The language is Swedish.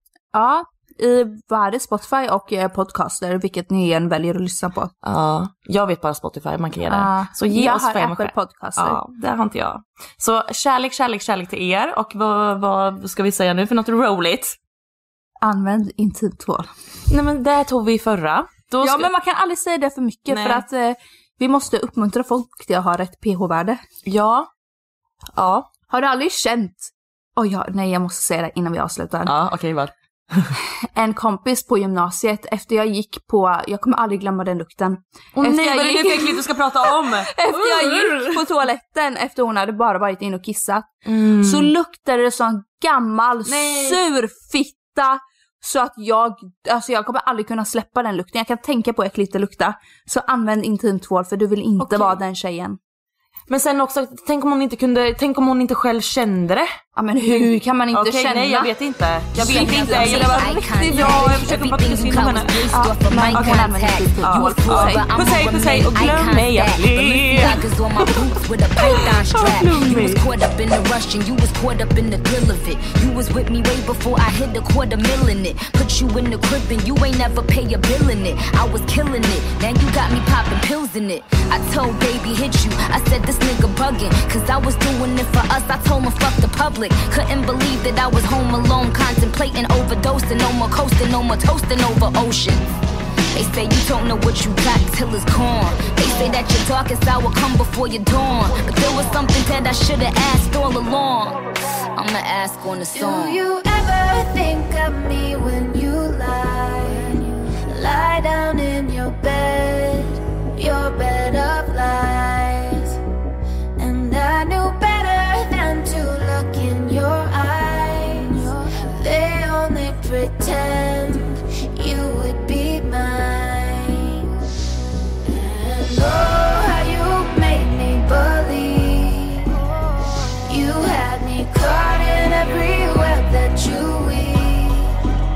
Ja, i både Spotify och eh, podcaster, vilket ni än väljer att lyssna på. Ja. Jag vet bara Spotify man kan ge det. Ja. Så ge jag oss har fem Apple stjärnor. Podcaster. Ja, det har inte jag. Så kärlek, kärlek, kärlek till er och vad, vad ska vi säga nu för något roligt? Använd intimtvål. Nej men det tog vi i förra. Då Ja, ska- men man kan aldrig säga det för mycket Nej. för att eh, vi måste uppmuntra folk till att ha rätt pH-värde. ja. Ja. Har du aldrig känt Oj, ja, nej jag måste säga det innan vi avslutar. Ja, okej vad. En kompis på gymnasiet, efter jag gick på, jag kommer aldrig glömma den lukten. Åh Efter nej, jag vad är det gick- för äckligt du ska prata om? Efter jag gick på toaletten efter hon hade bara varit inne och kissat Mm. så luktade det som gammal Nej. sur fitta. Så att jag, alltså jag kommer aldrig kunna släppa den lukten. Jag kan tänka på hur äckligt det luktar. Så använd intimtvål för du vill inte Okej. vara den tjejen. Men sen också, tänk om hon inte kunde, tänk om hon inte själv kände det. Ja men hur kan man inte Okej, känna? nej, jag vet inte. Jag vet inte. Jag gillar bara riktigt. Ja, Jag försöker bara tycka synd om henne. Ja, man kan använda sitt Ja, hål på sig. ja. Puss hej, puss hej och glöm mig att le. with a python strap. You was caught up in the rush and you was caught up in the thrill of it. You was with me way before I hit a quarter mil in it. Put you in the crib and you ain't never pay a bill in it. I was killing it, now you got me popping pills in it. I told baby hit you, I said this nigga bugging. Cause I was doing it for us, I told him fuck the public. Couldn't believe that I was home alone contemplating overdosing. No more coasting, no more toasting over ocean. They say you don't know what you got till it's gone. They say that your darkest hour come before your dawn. But there was something that I should've asked all along. I'ma ask on the song. Do you ever think of me when you lie? Lie down in your bed, your bed of lies. And I knew better than to look in your eyes. They only pretend you would be mine. And oh, how you made me believe. You had me caught in every web that you weave.